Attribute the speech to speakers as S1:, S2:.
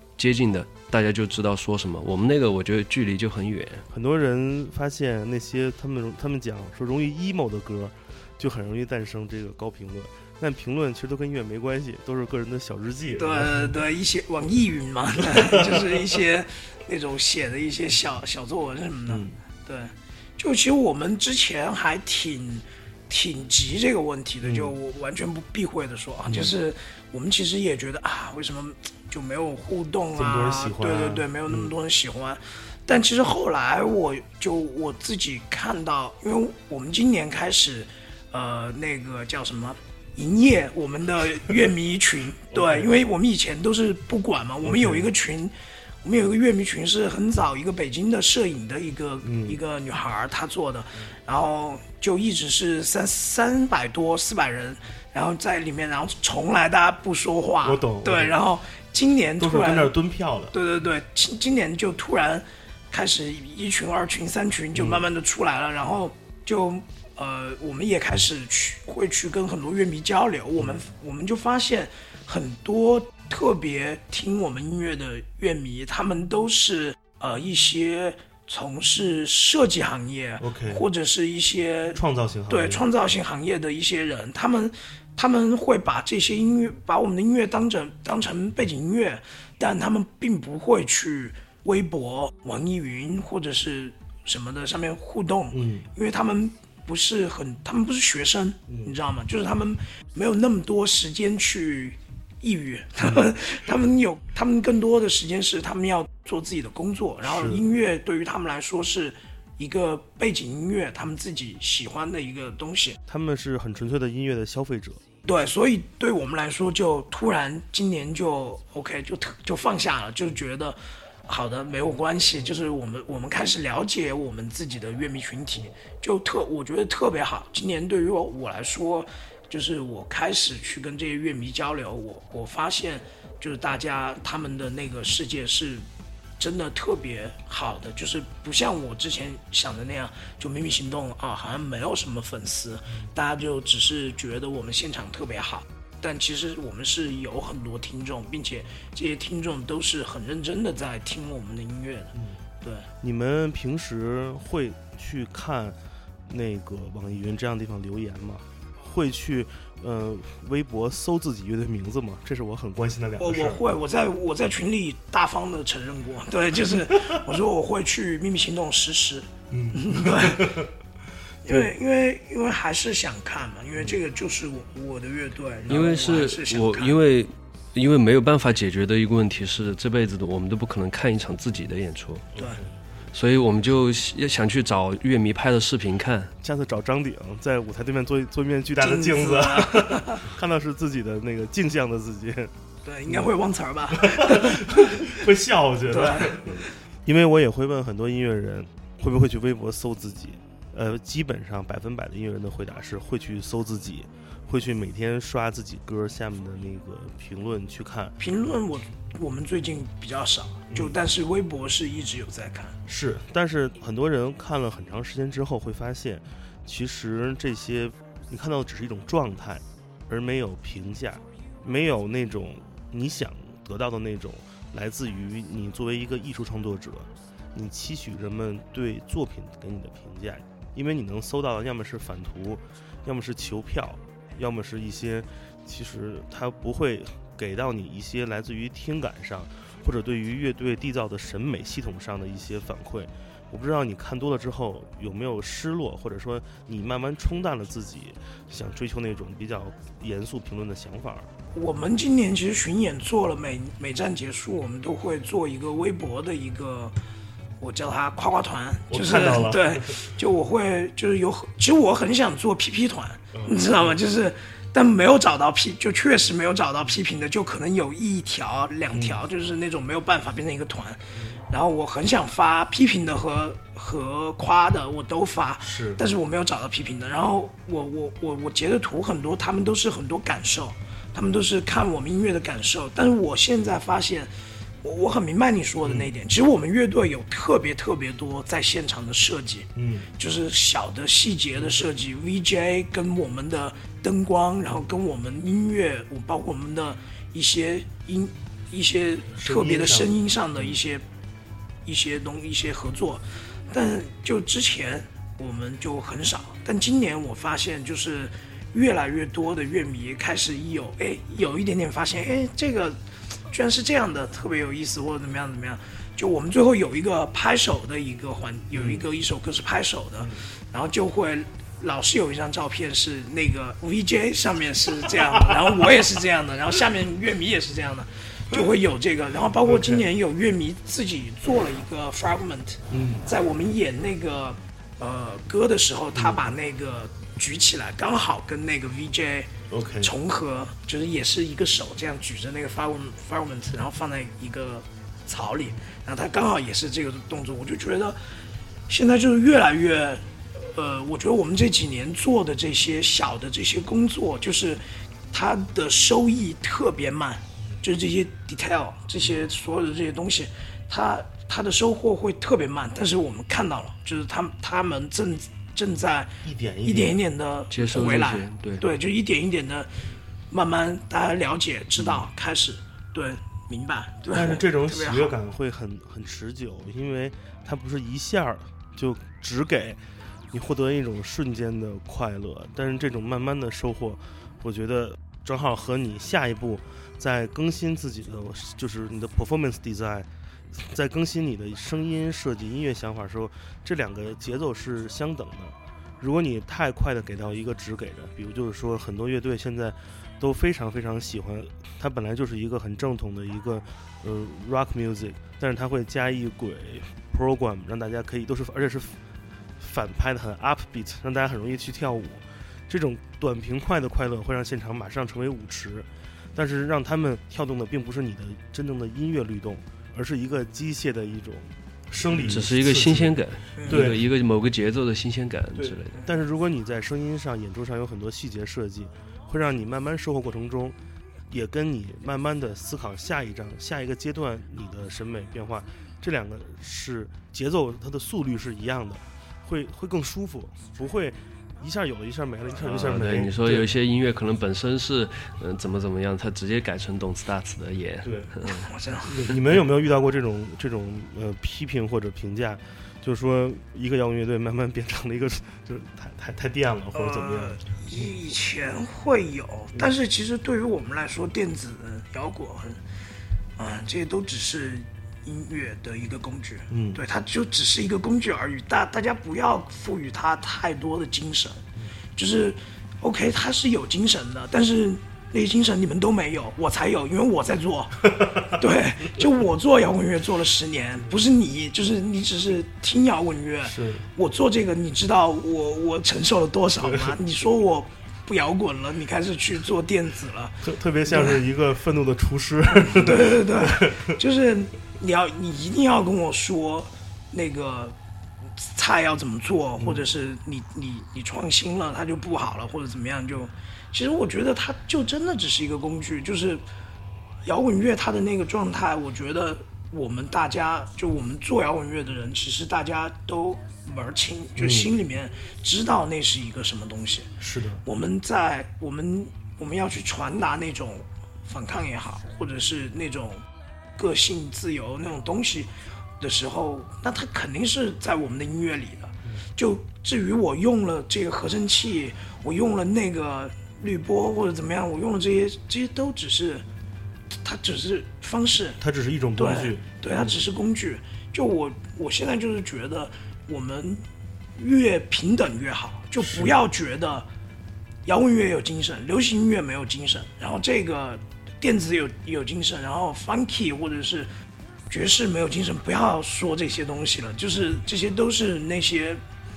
S1: 接近的，大家就知道说什么。我们那个我觉得距离就很远。
S2: 很多人发现那些他们他们讲说容易 emo 的歌，就很容易诞生这个高评论。但评论其实都跟音乐没关系，都是个人的小日记。
S3: 对对，一些网易云嘛，就是一些那种写的一些小小作文什么的。
S2: 嗯
S3: 对，就其实我们之前还挺挺急这个问题的，
S2: 嗯
S3: 就我完全不避讳的说啊，就是我们其实也觉得啊，为什么就没有互动？啊对对对，没有那么多人喜欢。但其实后来我就我自己看到，因为我们今年开始，呃，那个叫什么？营业我们的乐迷群，对，因为我们以前都是不管嘛，我们有一个群，我们有一个乐迷群是很早一个北京的摄影的一个、
S2: 嗯。
S3: 一个女孩儿她做的，然后就一直是三三百多四百人，然后在里面，然后从来大家不说话，
S2: 我懂
S3: 对，然后今年突然
S2: 都是跟那儿蹲票了。
S3: 对对对，今今年就突然开始一群、二群、三群就慢慢的出来了，然后就呃，我们也开始去会去跟很多乐迷交流，我们我们就发现很多特别听我们音乐的乐迷，他们都是呃一些从事设计行业
S2: OK
S3: 或者是一些
S2: 创造型行业。
S3: 对创造性行业的一些人，他们他们会把这些音乐，把我们的音乐当成当成背景音乐，但他们并不会去微博、网易云或者是什么的上面互动，
S2: 嗯，
S3: 因为他们不是很，他们不是学生，你知道吗？就是他们没有那么多时间去抑郁，他们他们有他们更多的时间是他们要做自己的工作，然后音乐对于他们来说是一个背景音乐，他们自己喜欢的一个东西。
S2: 他们是很纯粹的音乐的消费者。
S3: 对，所以对我们来说，就突然今年就 OK，就特就放下了，就觉得好的，没有关系，就是我们我们开始了解我们自己的乐迷群体，就特我觉得特别好。今年对于我我来说，就是我开始去跟这些乐迷交流，我我发现就是大家他们的那个世界是真的特别好的，就是不像我之前想的那样，就秘密行动啊，好像没有什么粉丝，大家就只是觉得我们现场特别好。但其实我们是有很多听众，并且这些听众都是很认真的在听我们的音乐的。对，
S2: 你们平时会去看那个网易云这样的地方留言吗？会去呃微博搜自己乐队名字吗？这是我很关心的两个事。
S3: 我我会我在我在群里大方的承认过，对，就是我说我会去秘密行动实时，嗯，对。因为因为因为还是想看嘛，因为这个就是我我的乐队，
S1: 因为
S3: 我是
S1: 我因为因为没有办法解决的一个问题是，这辈子的我们都不可能看一场自己的演出，
S3: 对
S1: 所以我们就也想去找乐迷拍的视频看。
S2: 下次找张鼎在舞台对面做一做一面巨大的镜子，
S3: 啊
S2: 看到是自己的那个镜像的自己，
S3: 对，应该会忘词儿吧？
S2: 会笑，我觉
S3: 对
S2: 得。因为我也会问很多音乐人，会不会去微博搜自己？呃，基本上百分百的音乐人的回答是会去搜自己，会去每天刷自己歌下面的那个评论去看。
S3: 评论我我们最近比较少，就但是微博是一直有在看。
S2: 是，但是很多人看了很长时间之后会发现，其实这些你看到的只是一种状态，而没有评价，没有那种你想得到的那种来自于你作为一个艺术创作者，你期许人们对作品给你的评价，因为你能搜到的要么是反图，要么是求票，要么是一些其实它不会给到你一些来自于听感上。或者对于乐队缔造的审美系统上的一些反馈。我不知道你看多了之后有没有失落，或者说你慢慢冲淡了自己想追求那种比较严肃评论的想法。
S3: 我们今年其实巡演做了每每站结束，我们都会做一个微博的一个，我叫它夸夸团，就是 对，就我会就是有，其实我很想做 PP 团，
S2: 嗯
S3: 你知道吗？就是但没有找到批，就确实没有找到批评的，就可能有一条两条，就是那种没有办法变成一个团。然后我很想发批评的和和夸的，我都发，
S2: 是
S3: 但是我没有找到批评的。然后我我我我截的图很多，他们都是很多感受，他们都是看我们音乐的感受。但是我现在发现，我我很明白你说的那一点。其实我们乐队有特别特别多在现场的设计，
S2: 嗯，
S3: 就是小的细节的设计，VJ 跟我们的灯光，然后跟我们音乐，我包括我们的一些音一些特别的声音上的一些一些东一些合作，但就之前我们就很少，但今年我发现就是越来越多的乐迷开始有哎有一点点发现哎这个居然是这样的，特别有意思或者怎么样怎么样。就我们最后有一个拍手的一个环，有一个一首歌是拍手的，然后就会老是有一张照片是那个 VJ 上面是这样的，然后我也是这样的，然后下面乐迷也是这样的，就会有这个。然后包括今年有乐迷自己做了一个 fragment，在我们演那个呃歌的时候，他把那个举起来，刚好跟那个 VJ
S2: OK，
S3: 重合，就是也是一个手这样举着那个 fragment，然后放在一个槽里，然后他刚好也是这个动作，我就觉得现在就是越来越，呃，我觉得我们这几年做的这些小的这些工作，就是它的收益特别慢，就是这些 detail 这些所有的这些东西，它它的收获会特别慢，但是我们看到了，就是他们他们正正在
S2: 一点
S3: 一点一点的
S1: 接受
S3: 回来，
S1: 对。
S3: 对，就一点一点的慢慢大家了解、知道、开始对明白，对
S2: 但是这种喜悦感会很很持久，因为它不是一下就只给你获得一种瞬间的快乐，但是这种慢慢的收获，我觉得正好和你下一步在更新自己的，就是你的 performance design，在更新你的声音设计、音乐想法的时候，这两个节奏是相等的。如果你太快的给到一个只给的，比如就是说很多乐队现在都非常非常喜欢，它本来就是一个很正统的一个呃 rock music，但是它会加一轨 program，让大家可以都是而且是反拍的很 upbeat，让大家很容易去跳舞。这种短平快的快乐会让现场马上成为舞池，但是让他们跳动的并不是你的真正的音乐律动，而而是一个机械的一种生理，
S1: 只是一个新鲜。感，
S2: 对。
S1: 一个某个节奏的新鲜感之类的。
S2: 但是如果你在声音上、演出上有很多细节设计，会让你慢慢收获过程中，也跟你慢慢的思考下一章、下一个阶段你的审美变化，这两个是节奏，它的速率是一样的，会会更舒服，不会一下有了一下没了，一下有一下
S1: 啊，
S2: 没。
S1: 对，你说有一些音乐可能本身是嗯、怎么怎么样，它直接改成动次打次的也。
S2: 对，
S3: 我知道。
S2: 你们有没有遇到过这种这种呃批评或者评价？就是说，一个摇滚乐队慢慢变成了一个，就是太太太电了，或者怎么样？
S3: 呃以前会有，但是其实对于我们来说，电子摇滚，啊、这些都只是音乐的一个工具。
S2: 嗯
S3: 对，它就只是一个工具而已。大大家不要赋予它太多的精神，就是，OK，它是有精神的，但是那些精神你们都没有，我才有，因为我在做。对，就我做摇滚乐做了十年，不是你，就是你只是听摇滚乐。
S2: 是
S3: 我做这个，你知道我我承受了多少吗？你说我不摇滚了，你开始去做电子了，
S2: 特特别像是一个愤怒的厨师。
S3: 对对对，就是你要你一定要跟我说那个菜要怎么做，或者是你你你创新了它就不好了，或者怎么样就，其实我觉得它就真的只是一个工具，就是摇滚乐它的那个状态，我觉得我们大家就我们做摇滚乐的人，其实大家都门儿清，就心里面知道那是一个什么东西。
S2: 是的，
S3: 我们在我们我们要去传达那种反抗也好，或者是那种个性自由那种东西的时候，那它肯定是在我们的音乐里的。就至于我用了这个合成器，我用了那个滤波或者怎么样，我用了这些，这些都只是它只是方式，
S2: 它只是一种工
S3: 对
S2: 具。
S3: 对，它只是工具。就我我现在就是觉得，我们越平等越好，就不要觉得摇滚乐有精神，流行音乐没有精神，然后这个电子有有精神，然后 funky 或者是爵士没有精神，不要说这些东西了，就是这些都是那些